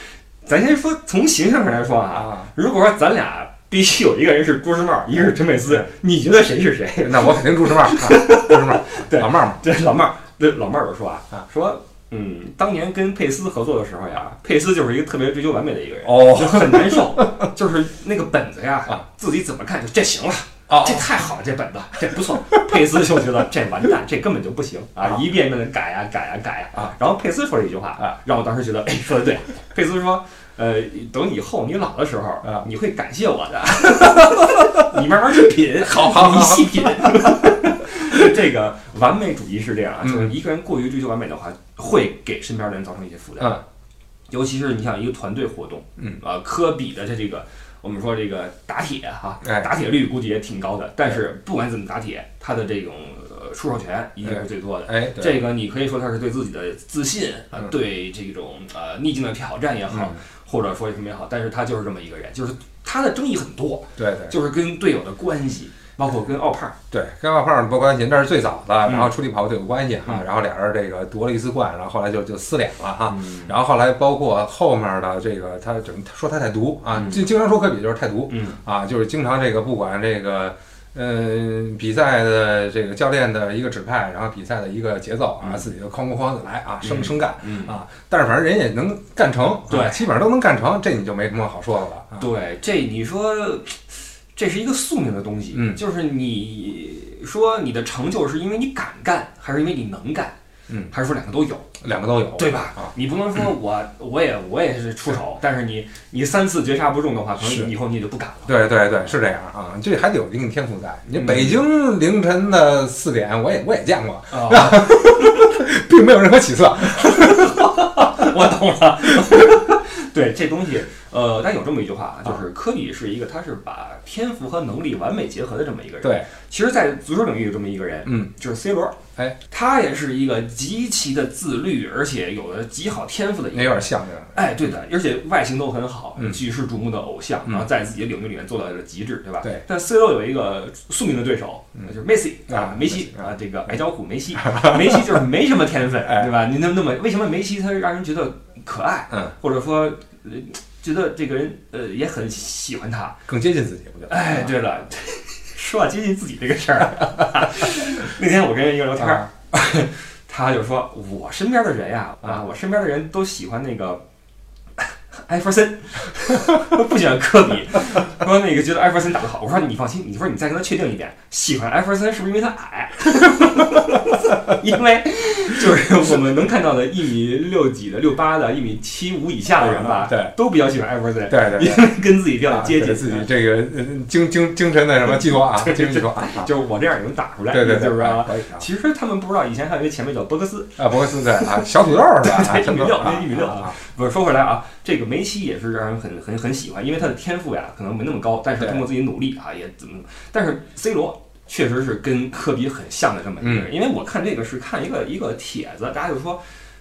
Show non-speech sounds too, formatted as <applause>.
咱先说从形象上来说啊，啊，如果说咱俩必须有一个人是朱时茂，一个是陈佩斯，你觉得谁是谁？ <laughs> 那我肯定朱时茂，啊朱时茂，对老帽嘛，这老妹儿，对老妹儿就说啊，啊说嗯，当年跟佩斯合作的时候呀，佩斯就是一个特别追求完美的一个人。哦就很难 <laughs> 受，就是那个本子呀，啊自己怎么看就这行了，哦这太好了，这本子这不 <laughs> 错。佩斯就觉得这完蛋，这根本就不行啊啊，一遍一遍的改呀改呀改呀。啊然后佩斯说了一句话啊，让我当时觉得，哎，说的对。佩斯说，呃，等以后你老的时候，啊你会感谢我的， <laughs> 你慢慢去品， <laughs> 好好好你细品。 <laughs> 这个完美主义是这样啊，嗯就是一个人过于追求完美的话，会给身边的人造成一些负担。嗯尤其是你想一个团队活动，嗯，啊，科比的这这个我们说这个打铁哈、哎打铁率估计也挺高的，但是不管怎么打铁，他的这种呃出手权一定是最多的。哎，对这个你可以说他是对自己的自信啊，嗯对这种呃逆境的挑战也好，嗯或者说什么也好，但是他就是这么一个人，就是他的争议很多，对对就是跟队友的关系，包括跟奥帕尔，对，跟奥胖不关系，那是最早的，嗯然后出力跑队有关系哈，嗯然后俩人这个夺了一次冠，然后后来就就撕脸了哈。嗯然后后来包括后面的这个，他整他说他太毒啊，嗯经经常说科比就是太毒嗯啊，就是经常这个不管这个嗯，比赛的这个教练的一个指派，然后比赛的一个节奏啊，嗯自己就哐哐哐的来啊，生嗯生干嗯，啊，但是反正人也能干成，啊对基本上都能干成，这你就没什么好说的了。啊对，这你说这是一个宿命的东西，嗯就是你说你的成就是因为你敢干，还是因为你能干，嗯，还是说两个都有，两个都有，对吧？啊，你不能说我我也我也是出手，但是你你三次绝杀不中的话，可是能以后你就不敢了。对对对，是这样啊，这还得有一定天赋在。你嗯北京凌晨的四点，我也我也见过，啊、并没有任何起色。 <laughs> 我懂了。 <laughs> 对这东西，呃，但有这么一句话啊，就是科比是一个，他是把天赋和能力完美结合的这么一个人。，对，其实，在足球领域有这么一个人，嗯，就是 C 罗，哎，他也是一个极其的自律，而且有着极好天赋的一个也有人。点像这样。哎，对的，而且外形都很好嗯，举世瞩目的偶像，嗯然后在自己的领域里面做到了极致，对吧？对。但 C E 罗有一个宿命的对手，嗯就是梅西啊梅西梅西啊，这个矮脚虎梅 <laughs> 西，梅西就是没什么天分，哎对吧？你那么那么，为什么梅西他让人觉得可爱，嗯，或者说呃觉得这个人呃也很喜欢他？更接近自己，我啊觉得。哎，对了， <laughs> 说到接近自己这个事儿， <laughs> 那天我跟一个聊天儿，啊，他就说我身边的人呀，啊啊，我身边的人都喜欢那个 <laughs> 艾弗森， <laughs> 不喜欢科比。说那个觉得艾弗森打得好，我说你放心，你说你再跟他确定一遍，喜欢艾弗森是不是因为他矮？ <laughs> 因为就是我们能看到的一米六几的、六八的、一米七五以下的人吧，嗯对都比较喜欢艾弗森，对对因对。为跟自己比较啊接近，嗯对自己这个呃精精精神的什么寄托啊，对精神寄托啊，啊就是我这样也能打出来，对对对，是不是啊？可以啊其实他们不知道，以前还有一个前辈叫伯克斯。啊，伯克斯对啊，小土豆 <laughs> 是吧？啊对一米六小土豆啊一米六啊，不是说回来啊，这个梅西也是让人很很很喜欢，因为他的天赋呀可能没那么高，但是对通过自己努力啊也怎么，但是 C 罗确实是跟科比很像的这么一个嗯人，因为我看这个是看一个一个帖子，大家就说。